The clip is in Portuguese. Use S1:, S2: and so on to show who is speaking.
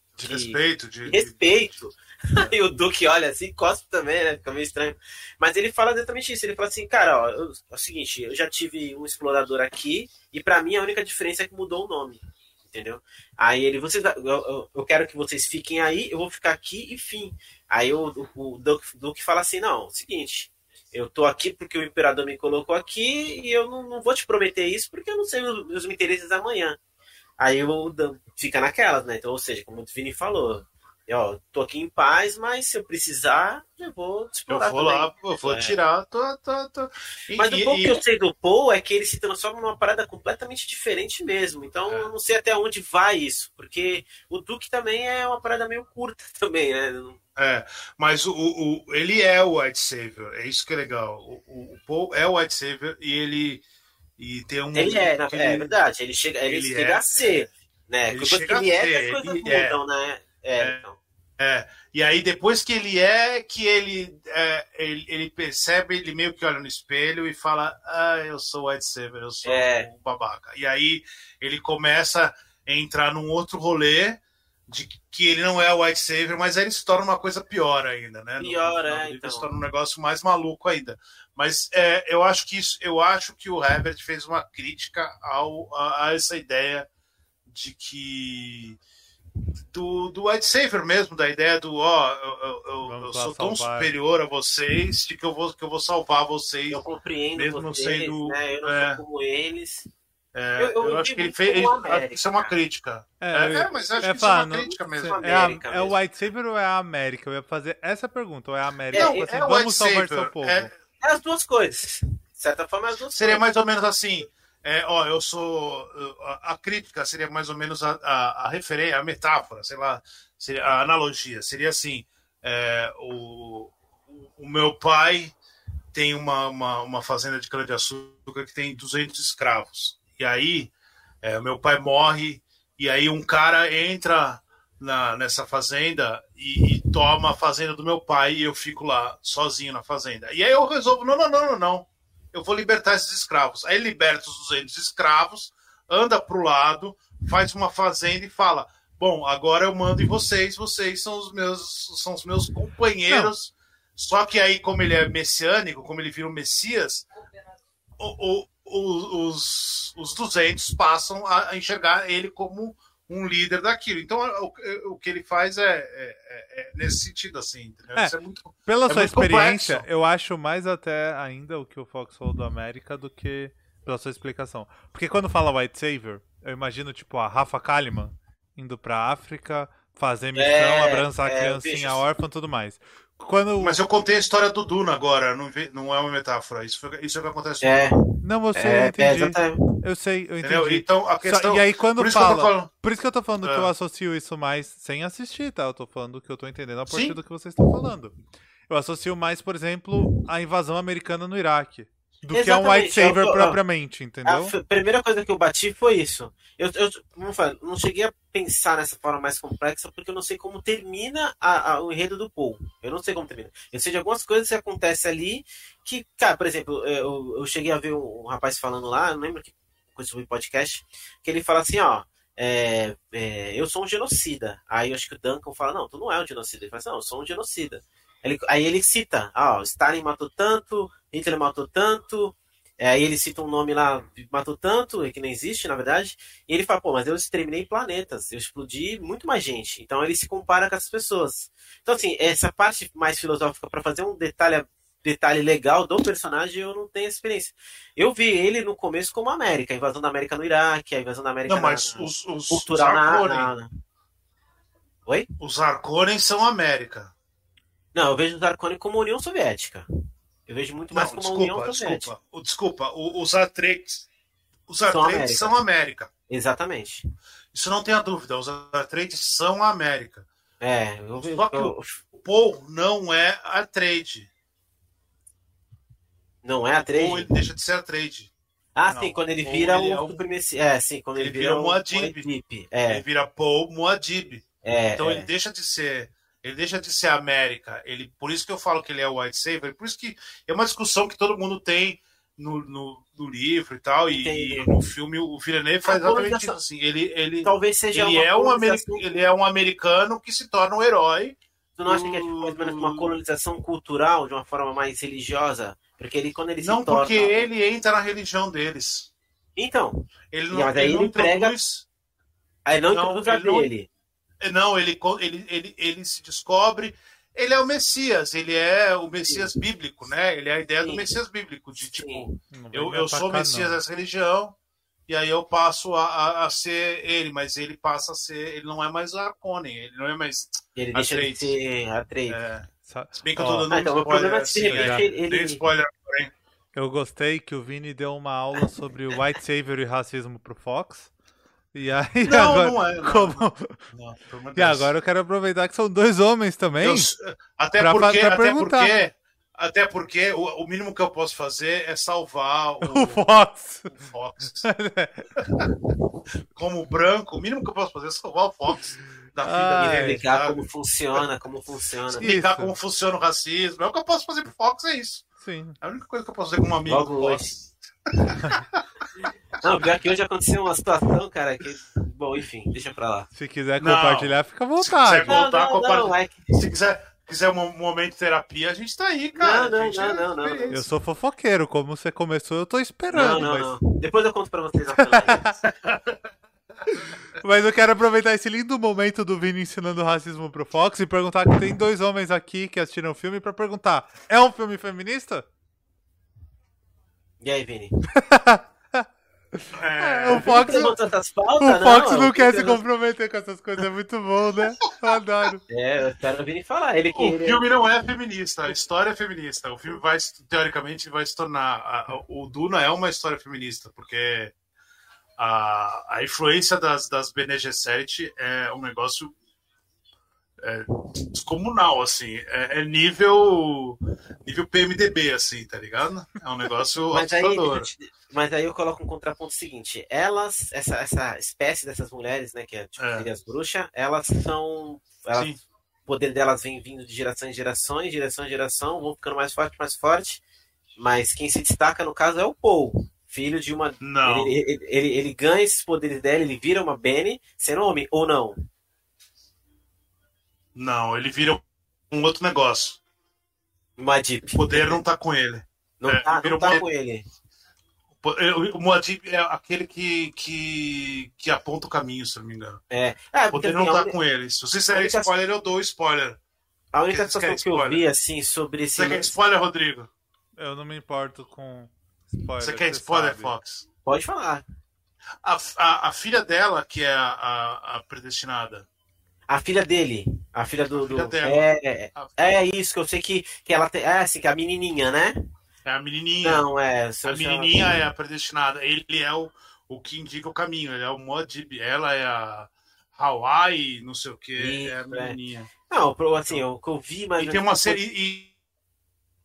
S1: de, de respeito. De,
S2: de respeito. e o Duque olha assim, cospe também, né? Fica meio estranho. Mas ele fala exatamente isso. Ele fala assim, cara, ó, eu, é o seguinte, eu já tive um explorador aqui e para mim a única diferença é que mudou o nome. Entendeu? Aí ele, vocês, eu, eu, quero que vocês fiquem aí, eu vou ficar aqui e fim. Aí o, o, o Duque, fala assim, não, é o seguinte, eu tô aqui porque o imperador me colocou aqui e eu não, não vou te prometer isso porque eu não sei os meus interesses amanhã. Aí o fica naquelas, né? Então, ou seja, como o Vini falou, ó, tô aqui em paz, mas se eu precisar, eu vou explorar
S1: Eu vou
S2: também.
S1: lá, eu vou é. tirar, tô, tô, tô.
S2: E, mas o pouco e... que eu sei do Paul é que ele se transforma numa parada completamente diferente mesmo. Então é. eu não sei até onde vai isso, porque o Duke também é uma parada meio curta também, né?
S1: É, mas o, o, ele é o White Savior, é isso que é legal. O, o Paul é o White Savior e ele e tem um.
S2: Ele é, na, ele, é verdade, ele chega, ele, ele chega é, a ser. Né? Ele que ele é, as coisas mudam, é. né? É, é, então.
S1: É, e aí depois que ele é, que ele, é, ele, ele, percebe, ele meio que olha no espelho e fala, ah, eu sou White Saber, eu sou é. um babaca. E aí ele começa a entrar num outro rolê de que ele não é o White Savior, mas aí ele se torna uma coisa pior ainda, né?
S2: Pior, no, no, é.
S1: Então. se torna um negócio mais maluco ainda. Mas é, eu acho que isso, eu acho que o Herbert fez uma crítica ao, a, a essa ideia de que do, do White Savior mesmo, da ideia do ó, eu, eu, eu sou tão superior a vocês de que eu vou, que eu vou salvar vocês.
S2: Eu compreendo mesmo vocês, sendo, né? eu não é, sou como eles.
S1: É, eu, eu, eu acho que ele fez. América, isso é uma crítica. É, é, é mas acho é, que isso é uma crítica mesmo.
S3: É, a, é, o White Savior ou é a América? Eu ia fazer essa pergunta, ou é a América? Não, tipo assim, vamos salvar seu povo.
S2: É, as duas coisas. De certa forma, as duas
S1: Seria
S2: coisas.
S1: mais ou menos assim. É, ó, eu sou. A, a, crítica seria mais ou menos a, a, a referência, a metáfora, sei lá, seria, a analogia. Seria assim: é, o, o meu pai tem uma, uma, uma fazenda de cana-de-açúcar que tem 200 escravos. E aí, é, meu pai morre, e aí um cara entra na, nessa fazenda e, e, toma a fazenda do meu pai, e eu fico lá sozinho na fazenda. E aí eu resolvo: não, não, não, não, não eu vou libertar esses escravos. Aí liberta os 200 escravos, anda para o lado, faz uma fazenda e fala: Bom, agora eu mando em vocês, vocês são os meus, são os meus companheiros. Não. Só que aí, como ele é messiânico, como ele vira o Messias, o, o, os, os 200 passam a enxergar ele como um líder daquilo. Então, o, o que ele faz é, é, é, é nesse sentido, assim.
S3: É, é muito, pela é sua experiência, complexo. eu acho mais até ainda o que o Fox falou do América do que pela sua explicação. Porque quando fala White Savior, eu imagino, tipo, a Rafa Kalimann indo pra África, fazer missão, é, abraçar a criancinha órfã e tudo mais. Quando...
S1: Mas eu contei a história do Duna agora, não, não é uma metáfora. Isso, foi, isso é o que acontece.
S2: É.
S3: Não, você é, eu entendi. É, eu sei, eu entendi. Entendeu?
S1: Então, a questão...
S3: e aí quando por fala. Falando... Por isso que eu tô falando é. que eu associo isso mais sem assistir, tá? Eu tô falando que eu tô entendendo a partir Sim. do que vocês estão falando. Eu associo mais, por exemplo, a invasão americana no Iraque. Do Exatamente. que é um white saver eu, propriamente, entendeu?
S2: A primeira coisa que eu bati foi isso. Eu, eu não, não cheguei a pensar nessa forma mais complexa porque eu não sei como termina a, a, o enredo do Paul. Eu não sei como termina. Eu sei de algumas coisas que acontecem ali que, cara, por exemplo, eu, eu cheguei a ver um, um rapaz falando lá, não lembro que coisa sobre podcast, que ele fala assim, ó. É, é, eu sou um genocida. Aí eu acho que o Duncan fala, não, tu não é um genocida. Ele fala assim, não, eu sou um genocida. Ele, aí ele cita, ah, Stalin matou tanto, Hitler matou tanto, é, aí ele cita um nome lá, matou tanto, que não existe, na verdade, e ele fala, pô, mas eu exterminei planetas, eu explodi muito mais gente. Então ele se compara com as pessoas. Então, assim, essa parte mais filosófica, para fazer um detalhe, detalhe legal do personagem, eu não tenho experiência. Eu vi ele no começo como América, a invasão da América no Iraque, a invasão da América
S1: não, mas na, os, os,
S2: cultural os na, na, Oi?
S1: Os Arconen são América.
S2: Não, eu vejo os Arcone como União Soviética. Eu vejo muito mais como desculpa, União Soviética.
S1: Desculpa, desculpa. Os Atreides, os Atreides são, América. são América.
S2: Exatamente.
S1: Isso não tem a dúvida. Os Atreides são América.
S2: É, eu
S1: vejo. Só que eu... o Paul não é Atreide.
S2: Não é Atreide?
S1: Ou ele deixa de ser Atreide.
S2: Ah, não. sim, quando ele vira ele o, é o primeiro. É, sim, quando ele,
S1: ele vira,
S2: vira
S1: o Muad'Dib. É. Ele vira Paul Muad'Dib. É, então é. ele deixa de ser ele deixa de ser América. Ele, por isso que eu falo que ele é o White Savior. Por isso que é uma discussão que todo mundo tem no, no, no livro e tal. E, e, no filme o Villeneuve faz exatamente isso. Assim. Ele, ele,
S2: Talvez seja
S1: ele é um ele é um americano que se torna um herói.
S2: Tu não acha que é tipo, mais ou menos uma colonização cultural de uma forma mais religiosa? Porque ele, quando ele
S1: não,
S2: torna...
S1: porque ele entra na religião deles.
S2: Então.
S1: Ele não, mas aí ele, ele
S2: prega. Aí não, não introduz a dele.
S1: Não, ele, ele, ele, ele se descobre. Ele é o Messias, ele é o Messias Sim. bíblico, né? Ele é a ideia Sim. do Messias bíblico, de tipo, eu, eu sou o Messias dessa religião, e aí eu passo a, a, a, ser ele, mas ele passa a ser. Ele não é mais Arconen, ele não é mais.
S2: Ele deixa de ser Atreides. É.
S1: Se bem que eu tô dando ah, então, um spoiler. É assim, é, ele... spoiler, porém.
S3: Eu gostei que o Vini deu uma aula sobre o White Savior e racismo pro Fox. E aí,
S1: não,
S3: agora,
S1: não é. Não,
S3: como... não, e agora eu quero aproveitar que são dois homens também. Eu,
S1: até, pra, porque, pra até porque, até porque o, o, mínimo que eu posso fazer é salvar o,
S3: o Fox.
S1: O Fox. como branco, o mínimo que eu posso fazer é salvar o Fox.
S2: Da vida ah, explicar como funciona, como funciona.
S1: Explicar como funciona o racismo. É o que eu posso fazer pro Fox, é isso.
S3: Sim.
S1: É a única coisa que eu posso fazer com um amigo.
S2: Logo hoje. Não, pior que hoje aconteceu uma situação, cara, que. Bom, enfim, deixa pra lá.
S3: Se quiser compartilhar, fica à vontade.
S1: Se quiser, contar, não, não, não, é que... Se quiser, quiser um momento de terapia, a gente tá aí, cara.
S2: Não, não, não, não, não,
S3: Eu sou fofoqueiro, como você começou, eu tô esperando.
S2: Não,
S3: não,
S2: mas... não. Depois eu conto pra vocês
S3: Mas eu quero aproveitar esse lindo momento do Vini ensinando racismo pro Fox e perguntar que tem dois homens aqui que assistiram o filme pra perguntar: é um filme feminista?
S2: E aí, Vini?
S3: É, o Fox,
S2: pautas,
S3: o Fox não, não quer se comprometer com essas coisas, é muito bom, né? Eu adoro.
S2: É, eu quero Vini falar. Ele que,
S1: o filme não é feminista, a história é feminista. O filme vai, teoricamente, vai se tornar. A, o Duna é uma história feminista, porque a, a influência das, das Bene Gesserit é um negócio é, descomunal, assim. É, é, nível nível PMDB, assim, tá ligado? É um negócio
S2: mas assustador. Aí, mas aí eu coloco um contraponto seguinte. Elas, essa, essa espécie dessas mulheres, né, que é tipo é. as bruxas, elas são... Elas, o poder delas vem vindo de geração em geração, de geração em geração, vão ficando mais forte, mais forte. Mas quem se destaca, no caso, é o Paul. Filho de uma.
S1: Não.
S2: Ele, ele, ele, ele ganha esses poderes dela, ele vira uma Benny, sendo homem, ou não?
S1: Não, ele vira um outro negócio.
S2: Deep.
S1: O poder não tá com ele.
S2: Não, é, tá, não tá com ele.
S1: O Muad'Dib é aquele que, que, que aponta o caminho, se não me engano.
S2: É. é
S1: o poder não tá com ele. Se vocês querem spoiler, eu dou spoiler.
S2: A única situação que eu vi, assim, sobre esse.
S1: Você quer spoiler, Rodrigo?
S3: Eu não me importo com spoiler.
S1: Você quer spoiler, sabe. Fox?
S2: Pode falar.
S1: A, a, a, filha dela, que é a, a, a, predestinada.
S2: A filha dele. A filha do.
S1: A filha
S2: do... É, é, é, isso que eu sei que, que ela tem. É assim, que é a menininha, né?
S1: É a menininha.
S2: Não, é.
S1: A menininha é a predestinada. Ele é o, o que indica o caminho. Ele é o Modib. Ela é a Hawaii, não sei o que. É a é. menininha.
S2: É. Não, assim, o que eu vi, mas.
S1: E tem uma série. E,